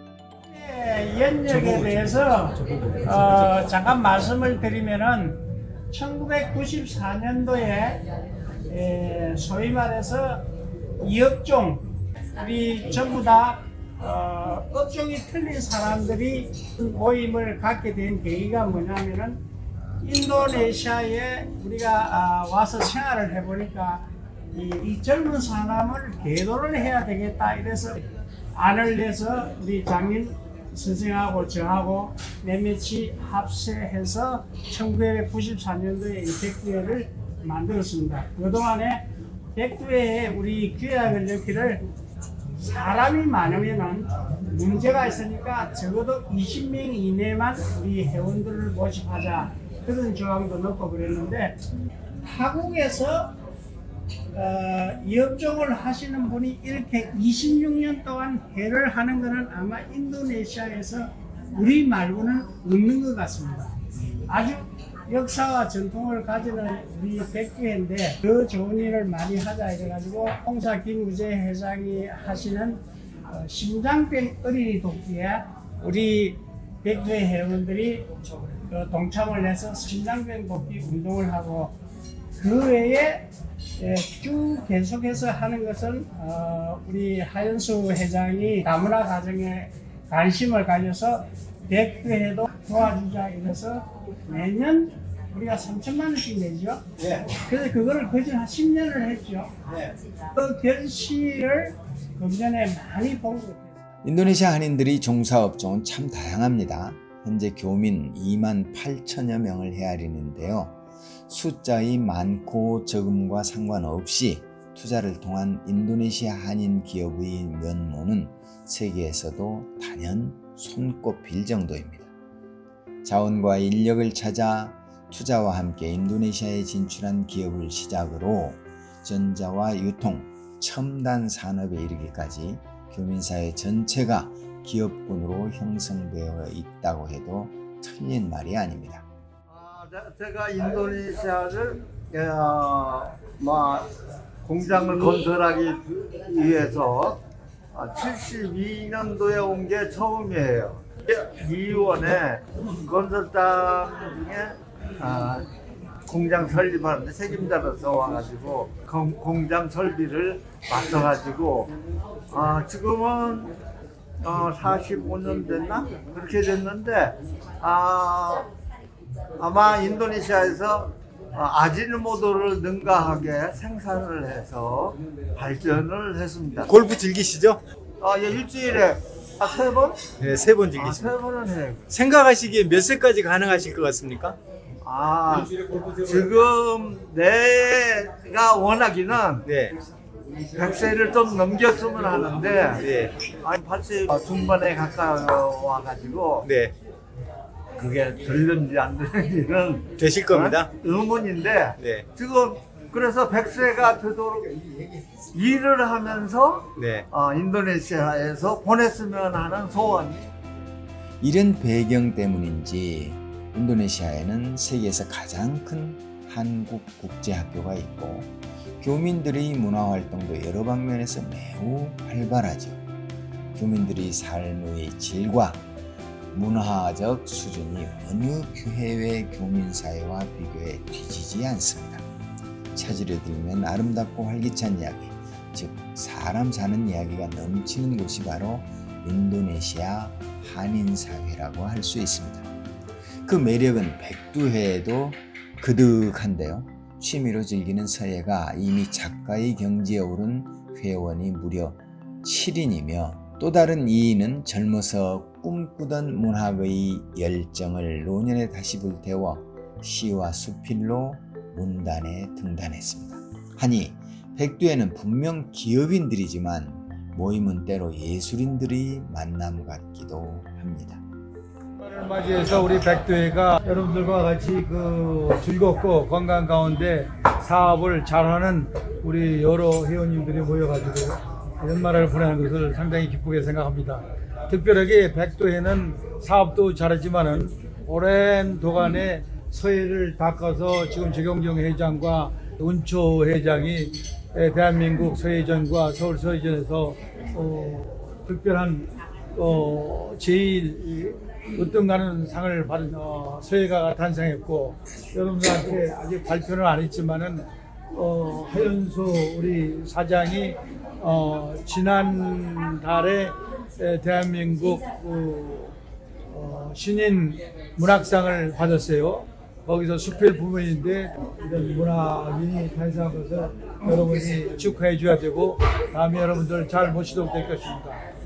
예, 연역에 대해서 어, 잠깐 말씀을 드리면은 1994년도에 소위 말해서 이업종 우리 전부 다 어, 업종이 틀린 사람들이 모임을 갖게 된 계기가 뭐냐면은 인도네시아에 우리가 아, 와서 생활을 해보니까 이, 이 젊은 사람을 계도를 해야 되겠다 이래서 안을 내서 우리 장님 선생하고 저하고 몇몇이 합세해서 1994년도에 이 백두회를 만들었습니다. 그동안에 백두회에 우리 규약을 넣기를 사람이 많으면은 문제가 있으니까 적어도 20명 이내만 우리 회원들을 모집하자 그런 조항도 넣고 그랬는데 타국에서 어, 이 업종을 하시는 분이 이렇게 26년 동안 해를 하는 것은 아마 인도네시아에서 우리 말고는 없는 것 같습니다. 아주 역사와 전통을 가지는 우리 백교회인데 그 좋은 일을 많이 하자 이래가지고 홍사 김우재 회장이 하시는 어, 심장병 어린이 돕기에 우리 백교회 회원들이 그 동참을 해서 심장병 돕기 운동을 하고 그 외에 예, 쭉 계속해서 하는 것은 어, 우리 하연수 회장이 다문화 가정에 관심을 가져서 백교회도 도와주자 이래서 매년 우리가 3천만 원씩 내죠. 그래서 그거를 거의 한 10년을 했죠. 그 결실을 금년에 많이 본것 같아요. 인도네시아 한인들이 종사업종은 참 다양합니다. 현재 교민 2만 8천여 명을 헤아리는데요. 숫자의 많고 적음과 상관없이 투자를 통한 인도네시아 한인 기업의 면모는 세계에서도 단연 손꼽힐 정도입니다. 자원과 인력을 찾아 투자와 함께 인도네시아에 진출한 기업을 시작으로 전자와 유통, 첨단 산업에 이르기까지 교민사회 전체가 기업군으로 형성되어 있다고 해도 틀린 말이 아닙니다. 아, 제- 제가 인도네시아를 어, 뭐, 공장을 건설하기 위해서 72년도에 온 게 처음이에요. 이원에 건설장 중에 아, 공장 설립하는데 책임자로서 와가지고 공- 공장 설비를 맡아가지고 아, 지금은 어, 45년 됐나 그렇게 됐는데 아, 아마 인도네시아에서 어, 아지노모토를 능가하게 생산을 해서 발전을 했습니다. 골프 즐기시죠? 아, 예, 일주일에 아, 세 번? 네, 세 번 아, 즐기시죠. 세 번은 해요. 생각하시기에 몇 세까지 가능하실 것 같습니까? 아, 지금 내가 원하기는 네, 100세를 좀 넘겼으면 하는데 네, 아니 80 중반에 가까워 가지고 네, 그게 들는지 안 들는지는 되실 겁니다. 어? 의문인데 네, 지금 그래서 100세가 되도록 일을 하면서 네. 어, 인도네시아에서 보냈으면 하는 소원. 이런 배경 때문인지 인도네시아에는 세계에서 가장 큰 한국 국제학교가 있고 교민들의 문화활동도 여러 방면에서 매우 활발하죠. 교민들의 삶의 질과 문화적 수준이 어느 해외 교민사회와 비교해 뒤지지 않습니다. 찾으려 들면 아름답고 활기찬 이야기, 즉 사람 사는 이야기가 넘치는 곳이 바로 인도네시아 한인사회라고 할 수 있습니다. 그 매력은 백두회에도 그득한데요. 취미로 즐기는 서예가 이미 작가의 경지에 오른 회원이 무려 7인이며 또 다른 이인은 젊어서 꿈꾸던 문학의 열정을 노년에 다시 불태워 시와 수필로 문단에 등단했습니다. 하니 백두에는 분명 기업인들이지만 모임은 때로 예술인들의 만남 같기도 합니다. 을 맞이해서 우리 백도회가 여러분들과 같이 그 즐겁고 건강 가운데 사업을 잘하는 우리 여러 회원님들이 모여가지고 연말을 보내는 것을 상당히 기쁘게 생각합니다. 특별하게 백도회는 사업도 잘하지만은 오랜 도간에 서해를 닦아서 지금 재경정 회장과 운초 회장이 에, 대한민국 서해전과 서울 서해전에서 어, 특별한 어, 제일 으뜸가는 상을 받은 어, 서예가가 탄생했고 여러분들한테 아직 발표는 안 했지만은 어, 하연수 우리 사장이 어, 지난달에 에, 대한민국 그, 어, 신인 문학상을 받았어요. 거기서 수필 부문인데 이런 문학인이 탄생한 것을 여러분이 축하해 줘야 되고 다음에 여러분들 잘 모시도록 될 것입니다.